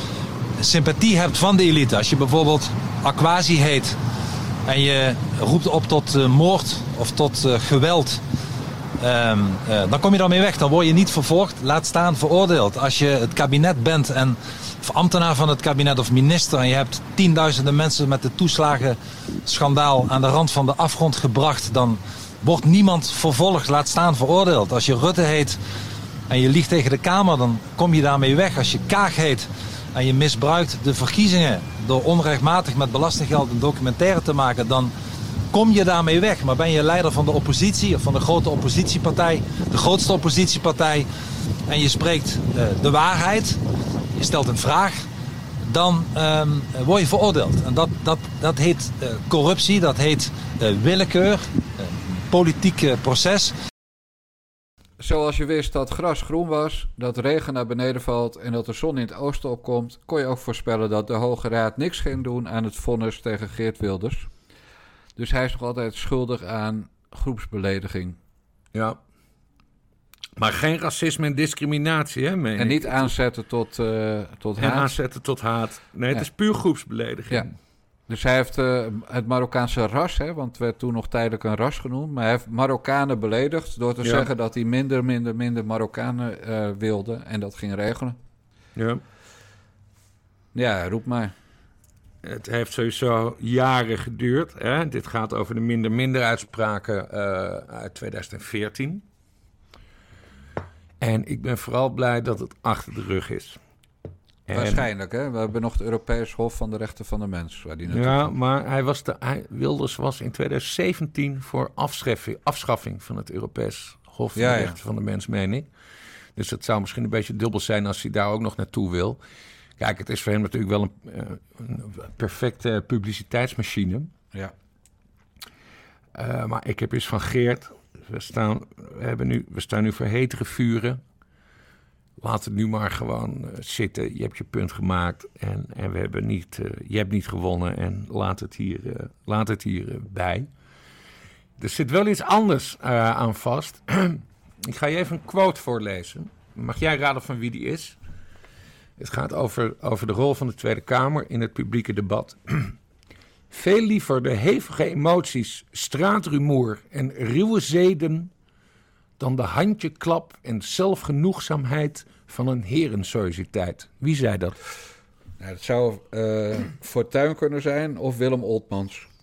sympathie hebt van de elite. Als je bijvoorbeeld Aquasi heet en je roept op tot uh, moord of tot uh, geweld, um, uh, dan kom je daarmee weg. Dan word je niet vervolgd, laat staan veroordeeld. Als je het kabinet bent en of ambtenaar van het kabinet of minister en je hebt tienduizenden mensen met de toeslagenschandaal aan de rand van de afgrond gebracht, dan wordt niemand vervolgd, laat staan veroordeeld. Als je Rutte heet en je liegt tegen de Kamer, dan kom je daarmee weg. Als je Kaag heet en je misbruikt de verkiezingen door onrechtmatig met belastinggeld een documentaire te maken, dan kom je daarmee weg. Maar ben je leider van de oppositie of van de grote oppositiepartij, de grootste oppositiepartij, en je spreekt uh, de waarheid, je stelt een vraag, dan um, word je veroordeeld. En dat, dat, dat heet uh, corruptie, dat heet uh, willekeur, politiek proces. Zoals je wist dat gras groen was, dat regen naar beneden valt en dat de zon in het oosten opkomt, kon je ook voorspellen dat de Hoge Raad niks ging doen aan het vonnis tegen Geert Wilders. Dus hij is nog altijd schuldig aan groepsbelediging. Ja. Maar geen racisme en discriminatie, hè? En niet aanzetten tot, uh, tot haat. En aanzetten tot haat. Nee, het ja. is puur groepsbelediging. Ja. Dus hij heeft uh, het Marokkaanse ras, hè, want het werd toen nog tijdelijk een ras genoemd. Maar hij heeft Marokkanen beledigd door te ja. zeggen dat hij minder, minder, minder Marokkanen uh, wilde. En dat ging regelen. Ja. Ja, roep maar. Het heeft sowieso jaren geduurd. Hè? Dit gaat over de minder-minder uitspraken uh, uit 2014. En ik ben vooral blij dat het achter de rug is. En... Waarschijnlijk, hè? We hebben nog het Europees Hof van de Rechten van de Mens. Waar die ja, maar hij was de, hij, Wilders was in 2017 voor afschaffing, afschaffing van het Europees Hof van ja, de Rechten ja. van de Mens, meen ik. Dus het zou misschien een beetje dubbel zijn als hij daar ook nog naartoe wil. Kijk, het is voor hem natuurlijk wel een, een perfecte publiciteitsmachine. Ja. Uh, maar ik heb eens van Geert. We staan, we, hebben nu, we staan nu voor hetere vuren. Laat het nu maar gewoon uh, zitten. Je hebt je punt gemaakt en, en we hebben niet, uh, je hebt niet gewonnen. En laat het hier, laat het hier bij. Er zit wel iets anders aan vast. ik ga je even een quote voorlezen. Mag jij raden van wie die is? Het gaat over, over de rol van de Tweede Kamer in het publieke debat. Veel liever de hevige emoties, straatrumoer en ruwe zeden dan de handjeklap en zelfgenoegzaamheid van een herensociëteit. Wie zei dat? Nou, dat zou uh, Fortuyn kunnen zijn of Willem Oltmans.